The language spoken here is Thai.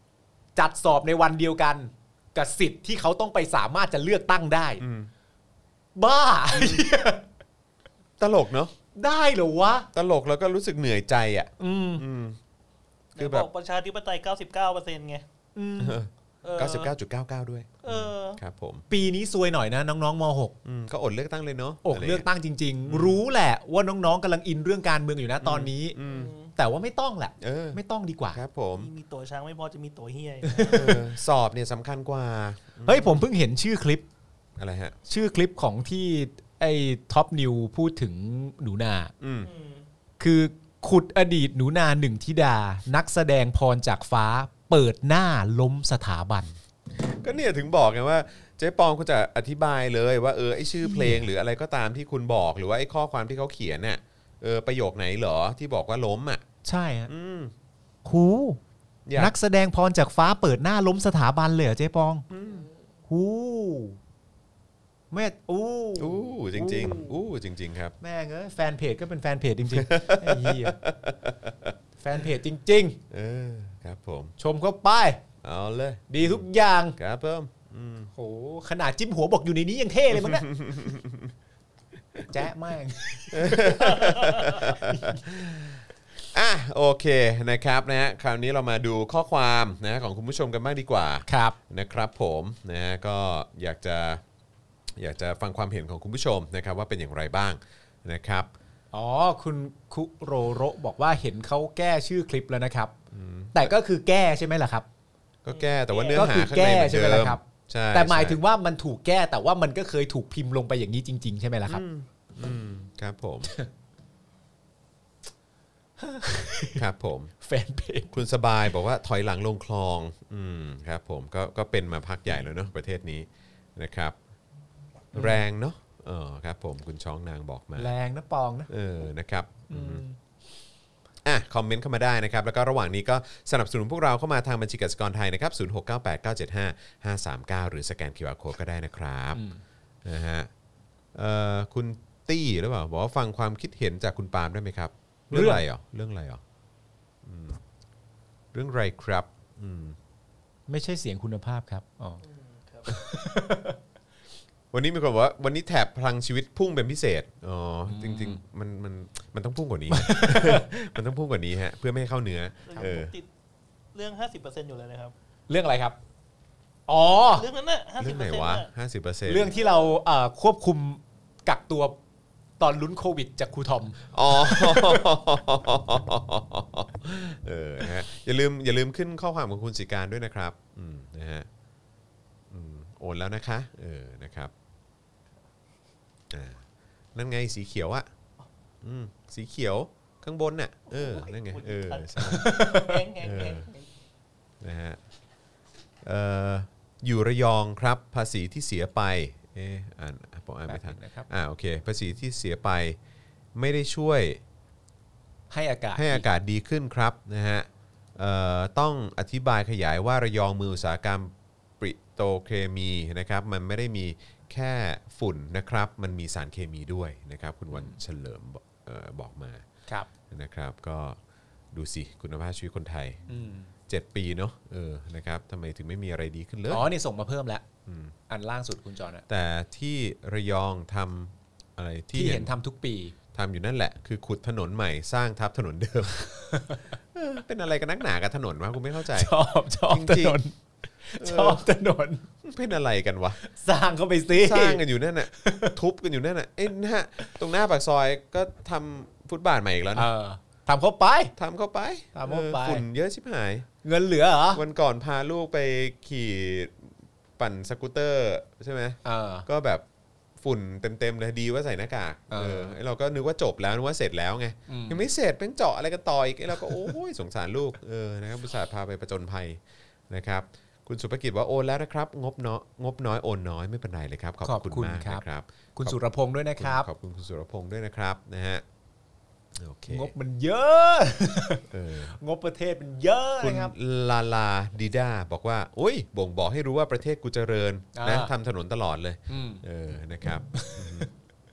จัดสอบในวันเดียวกัน กับสิทธิ์ที่เขาต้องไปสามารถจะเลือกตั้งได้ อืม บ้า ตลกเนาะ ได้เหรอวะ ตลกแล้วก็รู้สึกเหนื่อยใจอ่ะ อืม อืม คื คือ อ แบบ บอกประชาธิปไตย 99เปอร์เซ็นต์ไง อืม ออ 99.99 ด้วย เออ ครับผม ปีนี้ซวยหน่อยนะ น้องๆม อืมก็อดเลือกตั้งเลยเนาะ .6 อกเลือกตั้งจริง ๆ รู้แหละว่าน้องๆกำลังอินเรื่องการเมืองอยู่นะตอนนี้ อืม แต่ว่าไม่ต้องแหละ เออ ไม่ต้องดีกว่า ครับผม มีตัวช้างไม่พอจะมีตัวเฮียอีก เออสอบเนี่ยสำคัญกว่า เฮ้ยผมเพิ่งเห็นชื่อคลิป อะไรฮะ ชื่อคลิปของที่ไอ้ท็อปนิวพูดถึงหนูนา อืม อืม คือขุดอดีตหนูนาหนึ่งธิดา นักแสดงพรจากฟ้า เปิดหน้าล้มสถาบัน ก็เนี่ยถึงบอกไงว่าเจ๊ปองคุณจะอธิบายเลยว่าเออไอชื่อเพลงหรืออะไรก็ตามที่คุณบอกหรือว่าไอข้อความที่เขาเขียนเนี่ยเออประโยคไหนเหรอที่บอกว่าล้มอ่ะ ใช่ฮะ อืม หู อยา นั ก กแสดงพรจากฟ้าเปิดหน้าล้มสถาบันเลยเหรอเจ๊ปองหูแม่อู้ อู้จริง ๆ อู้จริง ๆ ครับ แม่งเอ้ยแฟนเพจก็เป็นแฟนเพจจริงๆไอ้เหี้ยแฟนเพจจริง เออครับผม ๆ ชมเข้าไป เอาเลย ดีทุกอย่าง ครับเพิ่มอืม โหขนาดจิ้มหัวบอกอยู่ในนี้ยังเท่เลยมั้ง เนี่ยแจ๊ะแม่ง อ่ะโอเคนะครับนะฮะคราวนี้เรามาดูข้อความนะฮะของคุณผู้ชมกันบ้างดีกว่า ครับ นะครับผมนะฮะก็อยากจะอยากจะฟังความเห็นของคุณผู้ชมนะครับว่าเป็นอย่างไรบ้างนะครับ อ๋อ คุณคุโรโรบอกว่าเห็นเขาแก้ชื่อคลิปแล้วนะครับ แต่ก็คือแก้ใช่ไหมล่ะครับ ก็แก้แต่ว่าเนื้อ ก็ หา คือ ข้างในเหมือน แก้ใช่ไหม เดิม ล่ะครับ ใช่ แต่หมายถึง ใช่ ว่ามันถูกแก้แต่ว่ามันก็เคยถูกพิมพ์ลงไปอย่างนี้จริง ๆ ใช่ไหมล่ะครับ อืมครับผม ครับผม แฟนเพจ คุณสบายบอกว่าถอยหลังลงคลอง อืมครับผมก็ก็เป็นมาพักใหญ่แล้วเนาะประเทศนี้นะครับ แรงเนาะเออครับผมคุณช้องนางบอกมา แรงนะปองนะ เออ นะครับอืมอ่ะ คอมเมนต์เข้ามาได้นะครับ แล้วก็ระหว่างนี้ก็สนับสนุนพวกเราเข้ามาทางบัญชีกสิกรไทยนะครับ 0698975539 หรือสแกน QR Code ก็ได้นะครับนะฮะเอ่อคุณตี้หรือเปล่า บอกว่าฟังความคิดเห็นจากคุณปาล์มได้ไหมครับ เรื่ เรื่ององอะไรเหรอเรื่องอะไรเหรออืมเรื่องอะไรครับอืม ไม่ใช่เสียงคุณภาพครับอ๋อ ครับ วันนี้มีคนบอกว่าวันนี้แถบพลังชีวิตพุ่งเป็นพิเศษอ๋ออจริง ๆ มันมันมันต้องพุ่งกว่า นี้ มันต้องพุ่งกว่านี้ฮะเพื่อไม่ให้เข้าเนื้อเออ ติดเรื่อง 50%อยู่เลยนะครับ เรื่องอะไรครับ อ๋อ เรื่องนั้นน่ะ50% เรื่องไหนวะห้าสิบเปอร์เซ็นต์ เรื่องที่เราเอ่อควบคุมกักตัวตอนลุ้นโควิดจากครูทอม อ๋อ เออนะฮะอย่าลืมอย่าลืมขึ้นข้อความของคุณสิการด้วยนะครับ อืมนะฮะอืมโอนแล้วนะคะ เออ นะครับอ่านั่นไงสีเขียวอะอืมสีเขียวข้างบนน่ะ เออ นั่นไง เออใช่ แง่งแง่งแง่ง นะฮะเอ่อ อยู่ระยองครับภาษีที่เสียไปเอะอ่านผมอ่านไม่ทัน แป๊บนึงนะครับ อ่าโอเค ภาษีที่เสียไปไม่ได้ช่วย ให้อากาศ ให้อากาศดีขึ้นครับนะฮะเอ่อต้องอธิบายขยายว่าระยองมืออุตสาหกรรมปริโตรเคมีนะครับมันไม่ได้มีแค่ฝุ่นนะครับ มันมีสารเคมีด้วยนะครับ คุณวันเฉลิมบอกเออบอกมา ครับ นะครับ ก็ดูสิคุณภาพชีวิตคนไทย อืม 7 ปีเนาะเออนะครับทำไมถึงไม่มีอะไรดีขึ้นเลย อ๋อเนี่ยส่งมาเพิ่มแล้วอันล่างสุดคุณจอนอะ แต่ที่ระยองทำอะไรที่ ที่ เห็ เห็ น นทำทุกปี ทำอยู่นั่นแหละ คือขุดถนนใหม่สร้างทับถนนเดิม เออเป็นอะไรกันนักหนากับถนนวะกูไม่เข้าใจ ชอบชอบถ จริ น ง นชอบถนน เป็นอะไรกัน วะ สร้างเข้าไปสิ สร้างกันอยู่นั่นน่ะ ทุบกันอยู่นั่นน่ะเอ้ยหน้าตรงหน้าปากซอยก็ทำฟุตบาทใหม่อีกแล้ว เอ นะ อทำเข้าไป ทำเข้าไป ทำเข้าไป ออฝุ่นเยอะชิบหาย เงินเหลือเหรอ วันก่อนพาลูกไปขี่ปั่นสกูตเตอร์ใช่ไหม เออ ก็แบบฝุ่นเต็มๆเลยดีว่าใส่หน้ากาก เออ เออไอ้เราก็นึกว่าจบแล้วนึกว่าเสร็จแล้วไง อืม ยังไม่เสร็จเป็นเจาะอะไรกันต่ออีกไอ้เราก็โอ้ยสงสารลูกเออนะครับบุษาห์พาไปประจนภัยนะครับ คุณสุภกิจว่าโอนแล้วนะครับงบเนาะงบน้อยโอนน้อยไม่เป็นไรเลยครับขอบคุณมากนะครับ คุณสุรพงศ์ด้วยนะครับ ขอบคุณคุณสุรพงศ์ด้วยนะครับนะฮะโอเค งบมันเยอะ เออง บประเทศมันเยอะ คุณ นะครับ ลาลาดีด้าบอกว่าอุ้ยบ่งบอกให้รู้ว่าประเทศกูเจริญนะ อ่า ทำถนนตลอดเลย อืม เออนะครับ